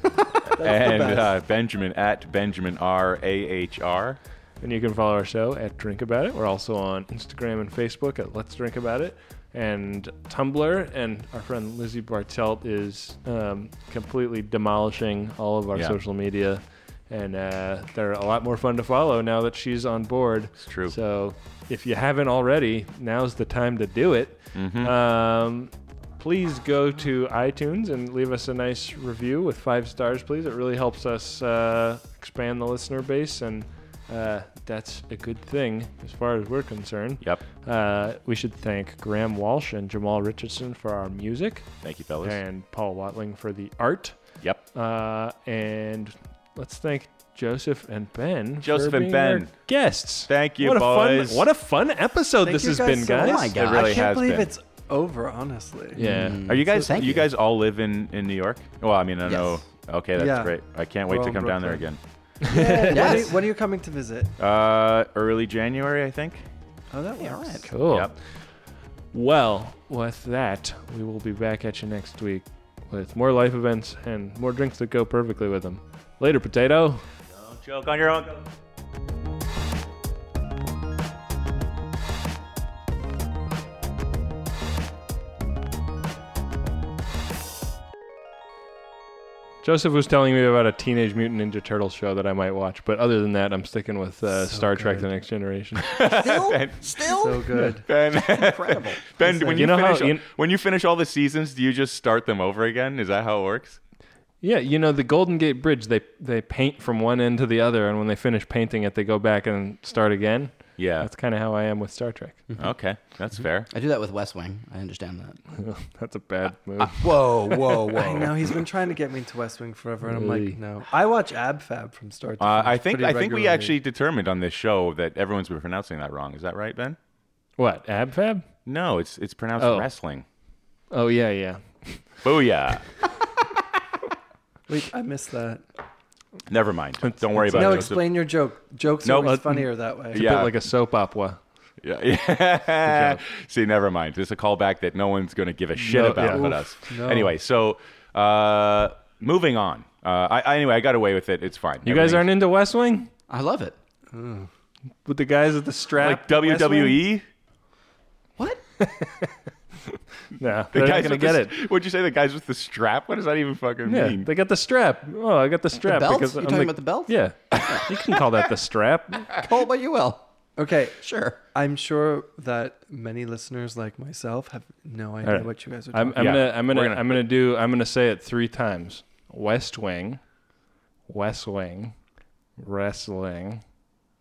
And uh, Benjamin at Benjamin R A H R. And you can follow our show at Drink About It. We're also on Instagram and Facebook at Let's Drink About It and Tumblr. And our friend Lizzie Bartelt is um, completely demolishing all of our Yeah. social media. And uh, they're a lot more fun to follow now that she's on board. It's true. So if you haven't already, now's the time to do it. Mm-hmm. Um, please go to iTunes and leave us a nice review with five stars, please. It really helps us uh, expand the listener base, and uh, that's a good thing as far as we're concerned. Yep. Uh, we should thank Graham Walsh and Jamal Richardson for our music, Thank you, fellas. and Paul Watling for the art. Yep. Uh, and let's thank Joseph and Ben. Joseph for and being our Ben. guests. Thank you, what A boys. fun, what a fun episode Thank this you has guys been, so guys. much. Oh my It gosh. really I has can't believe been. it's over, honestly. Yeah. Are you guys? thank you you. guys all live in in New York? Well, I mean, I Yes. know. Okay, that's Yeah. great. I can't wait We're to all come in down there again. Brooklyn. When, are you, Yes. when are you coming to visit? Uh, early January, I think. Oh, that Yeah, all works. right. Cool. Yep. Well, with that, we will be back at you next week with more life events and more drinks that go perfectly with them. Later, potato. Don't choke on your own. Joseph was telling me about a Teenage Mutant Ninja Turtles show that I might watch, but other than that, I'm sticking with uh, So Star Trek: good. The Next Generation. Still? Still? So good. Ben, Incredible. ben, when you, You know how- finish, you- when you finish all the seasons, do you just start them over again? Is that how it works? yeah, you know the Golden Gate Bridge. They they paint from one end to the other, and when they finish painting it, they go back and start again. Yeah. That's kind of how I am with Star Trek. okay, that's fair. I do that with West Wing. I understand that. That's a bad move. Whoa, whoa, I whoa. know he's been trying to get me into West Wing forever, and I'm Really? like, no. I watch Ab Fab from Star to Uh, finish I think pretty I think we regularly. actually determined on this show that everyone's been pronouncing that wrong. Is that right, Ben? what ab fab? No, it's it's pronounced Oh. wrestling. Oh yeah, yeah. Booyah! Wait, I missed that. Never mind. Don't worry about no, it. explain your joke. Jokes No, are always but- funnier that way. A Yeah. bit like a soap opera. Yeah. yeah. See, never mind. It's a callback that no one's going to give a shit No, about yeah. but us. Anyway, so uh, moving on. Uh, I, I- anyway, I got away with it. It's fine. You guys aren't into West Wing? I love it. with the guys at the strap. Like at West Wing? WWE? What? No, they're not gonna with get the, it. What'd you say? The guys with the strap? What does that even fucking Yeah, mean? they got the strap. Oh, I got the strap belt? because You're I'm talking the- about the belt? Yeah, you can call that the strap. Call it what you will. Okay, Sure. I'm sure that many listeners like myself have no idea right. what you guys are I'm, talking I'm Yeah, gonna, I'm gonna, we're gonna- I'm gonna do, I'm gonna say it three times. West Wing, West Wing, wrestling.